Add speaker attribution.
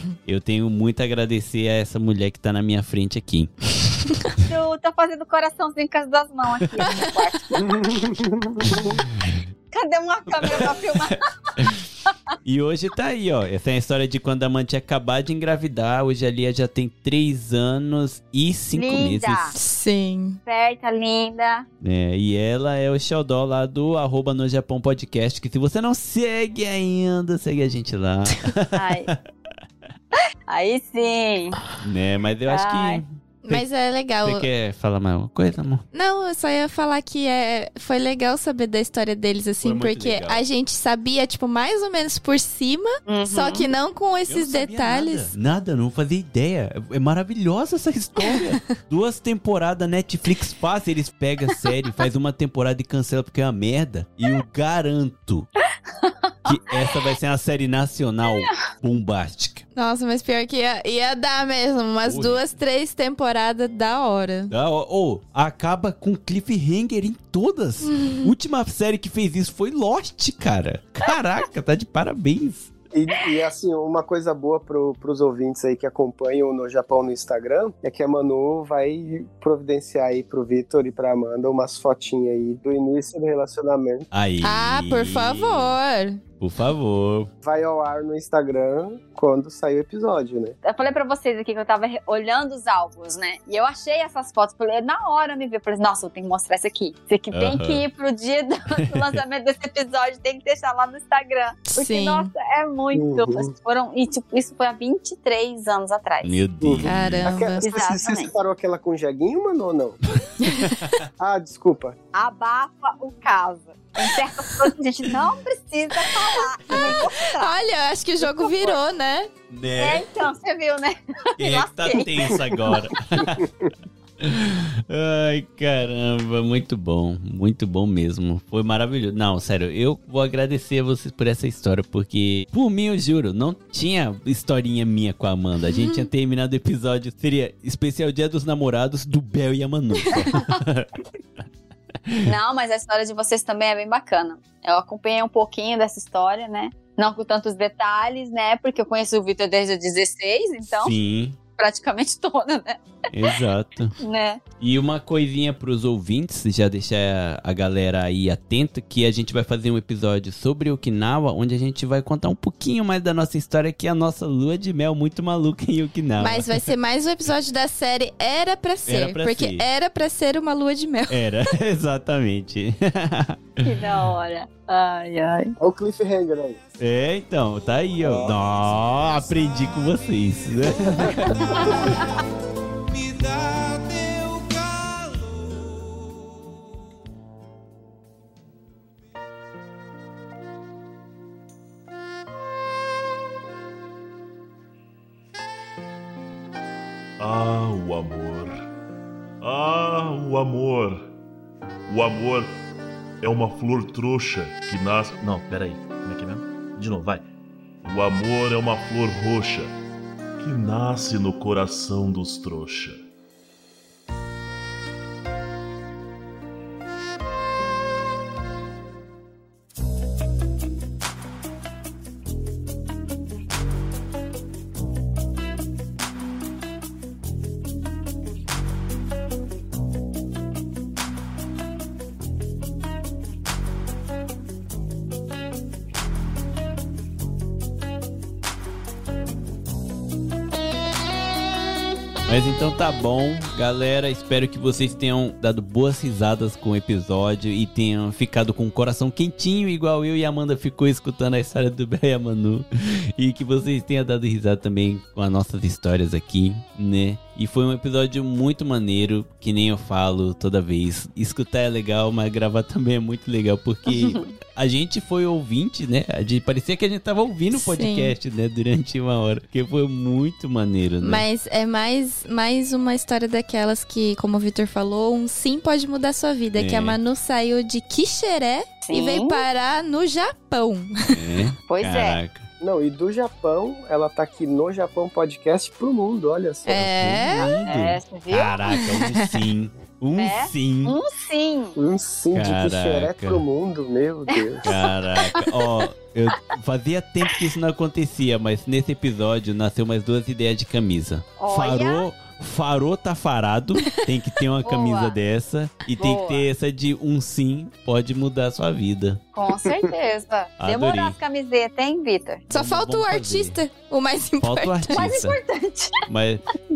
Speaker 1: eu tenho muito a agradecer a essa mulher que tá na minha frente aqui.
Speaker 2: Eu tô tá fazendo coraçãozinho com as duas mãos aqui no meu quarto. Cadê uma câmera pra filmar?
Speaker 1: E hoje tá aí, ó. Essa é a história de quando a Mandy tinha acabado de engravidar. Hoje a Lia já tem 3 anos e 5
Speaker 2: Linda.
Speaker 1: meses.
Speaker 3: Sim.
Speaker 2: Esperta, linda.
Speaker 1: É, e ela é o Sheldon lá do arroba no Japão Podcast, que se você não segue ainda, segue a gente lá,
Speaker 2: Ai. Aí sim.
Speaker 1: né? Mas eu acho
Speaker 2: Ai.
Speaker 1: que...
Speaker 3: Mas é legal.
Speaker 1: Você quer falar mais uma coisa, amor?
Speaker 3: Não, eu só ia falar que é, foi legal saber da história deles, assim,
Speaker 1: Foi muito
Speaker 3: porque
Speaker 1: legal.
Speaker 3: a gente sabia, tipo, mais ou menos por cima,
Speaker 2: Uhum.
Speaker 3: só que não com
Speaker 1: Eu não
Speaker 3: esses
Speaker 1: sabia
Speaker 3: detalhes.
Speaker 1: Nada, nada, não fazia ideia. É maravilhosa essa história. Duas temporadas Netflix faz, eles pegam a série, faz uma temporada e cancela porque é uma merda. E eu garanto que essa vai ser uma série nacional bombástica.
Speaker 3: Nossa, mas pior que ia, ia dar mesmo, umas
Speaker 1: Ui.
Speaker 3: duas, três temporadas da hora.
Speaker 1: Ah, ó, ó, acaba com cliffhanger em todas.
Speaker 3: Uhum.
Speaker 1: Última série que fez isso foi Lost, cara. Caraca, tá de parabéns.
Speaker 4: E, e, assim, uma coisa boa pro, pros ouvintes aí que acompanham no Japão no Instagram é que a Manu vai providenciar aí pro Vitor e pra Amanda umas fotinhas aí do início do relacionamento.
Speaker 1: Aí.
Speaker 3: Ah, por favor.
Speaker 1: Por favor.
Speaker 4: Vai ao ar no Instagram quando sair o episódio, né?
Speaker 2: Eu falei pra vocês aqui que eu tava re- olhando os álbuns, né? E eu achei essas fotos. Falei, é na hora eu me vi. Eu Falei, nossa, eu tenho que mostrar isso aqui. Isso aqui tem
Speaker 1: Aham.
Speaker 2: que ir pro dia do do lançamento desse episódio. Tem que deixar lá no Instagram. Porque,
Speaker 3: Sim.
Speaker 2: nossa, é muito.
Speaker 4: Uhum.
Speaker 2: Foram, e, tipo, isso foi há 23 anos atrás.
Speaker 1: Meu Deus.
Speaker 3: Caramba.
Speaker 4: Aquela- assim, você- Você
Speaker 2: Exatamente.
Speaker 4: separou aquela com o Jeguinho, Manu, ou não? ah, desculpa.
Speaker 2: Abafa o caso. Tem certas coisas que a gente não precisa falar. Nem mostrar.
Speaker 3: Olha, acho que o jogo virou, né?
Speaker 1: Né?
Speaker 2: É, então, você viu, né?
Speaker 1: Quem é que tá
Speaker 2: Lasquei.
Speaker 1: tenso agora? Ai, caramba, muito bom, muito bom mesmo. Foi maravilhoso. Não, sério, eu vou agradecer a vocês por essa história, porque, por mim, eu juro, não tinha historinha minha com a Amanda. A gente tinha terminado o episódio, seria especial Dia dos Namorados do Bel e a Manu.
Speaker 2: Não, mas a história de vocês também é bem bacana. Eu acompanhei um pouquinho dessa história, né? Não com tantos detalhes, né? Porque eu conheço o Vitor desde os 16, então
Speaker 1: Sim,
Speaker 2: praticamente toda, né?
Speaker 1: exato.
Speaker 2: né?
Speaker 1: E uma coisinha pros ouvintes, já deixar a galera aí atento, que a gente vai fazer um episódio sobre Okinawa, onde a gente vai contar um pouquinho mais da nossa história, que é a nossa lua de mel muito maluca em Okinawa.
Speaker 3: Mas vai ser mais um episódio da série Era Pra Ser,
Speaker 1: pra
Speaker 3: porque
Speaker 1: ser.
Speaker 3: era pra ser uma lua de mel.
Speaker 1: Era, exatamente.
Speaker 2: Que da hora. Ai, ai.
Speaker 4: Olha o cliffhanger aí.
Speaker 1: É, então, tá aí, ó. Nó, aprendi com vocês. né?
Speaker 5: Me dá teu calor.
Speaker 6: Ah, o amor. Ah, o amor. O amor é uma flor trouxa que nasce. Não, peraí. Como é que é mesmo? De novo, vai. O amor é uma flor roxa que nasce no coração dos trouxa.
Speaker 1: Mas então tá bom, galera. Espero que vocês tenham dado boas risadas com o episódio e tenham ficado com o coração quentinho, igual eu e a Amanda ficou escutando a história do Bel e a Manu. E que vocês tenham dado risada também com as nossas histórias aqui, né? E foi um episódio muito maneiro, que nem eu falo toda vez. Escutar é legal, mas gravar também é muito legal, porque a gente foi ouvinte, né? A gente- parecia que a gente tava ouvindo o
Speaker 3: Sim.
Speaker 1: podcast, né? Durante uma hora. Porque foi muito maneiro, né?
Speaker 3: Mas é mais, mais uma história daquelas que, como o Vitor falou, um sim pode mudar sua vida.
Speaker 1: É.
Speaker 3: Que a Manu saiu de Quixeré e
Speaker 2: Sim,
Speaker 3: veio parar no Japão.
Speaker 1: É.
Speaker 2: pois é.
Speaker 1: Caraca.
Speaker 4: Não, e do Japão, ela tá aqui no Japão Podcast pro mundo, olha só.
Speaker 3: É.
Speaker 2: É, você viu?
Speaker 1: Caraca, um sim. Um
Speaker 2: É?
Speaker 1: sim.
Speaker 2: Um sim.
Speaker 4: Um sim de
Speaker 1: Caraca.
Speaker 4: Quixeré pro mundo, meu Deus.
Speaker 1: Caraca. Ó, eu fazia tempo que isso não acontecia, mas nesse episódio nasceu mais duas ideias de camisa.
Speaker 2: Olha.
Speaker 1: Farol, Farô tafarado, tem que ter uma
Speaker 2: Boa.
Speaker 1: camisa dessa. E tem que
Speaker 2: Boa.
Speaker 1: ter essa de um sim, pode mudar a sua vida.
Speaker 2: Com certeza.
Speaker 1: Adorei.
Speaker 2: Demorou as camisetas, hein, Vitor? é
Speaker 3: Só
Speaker 1: Vamos-
Speaker 3: falta o
Speaker 1: vamos fazer.
Speaker 3: artista, o mais
Speaker 1: Falta o
Speaker 3: importante.
Speaker 1: artista.
Speaker 2: Importante.
Speaker 1: Mas,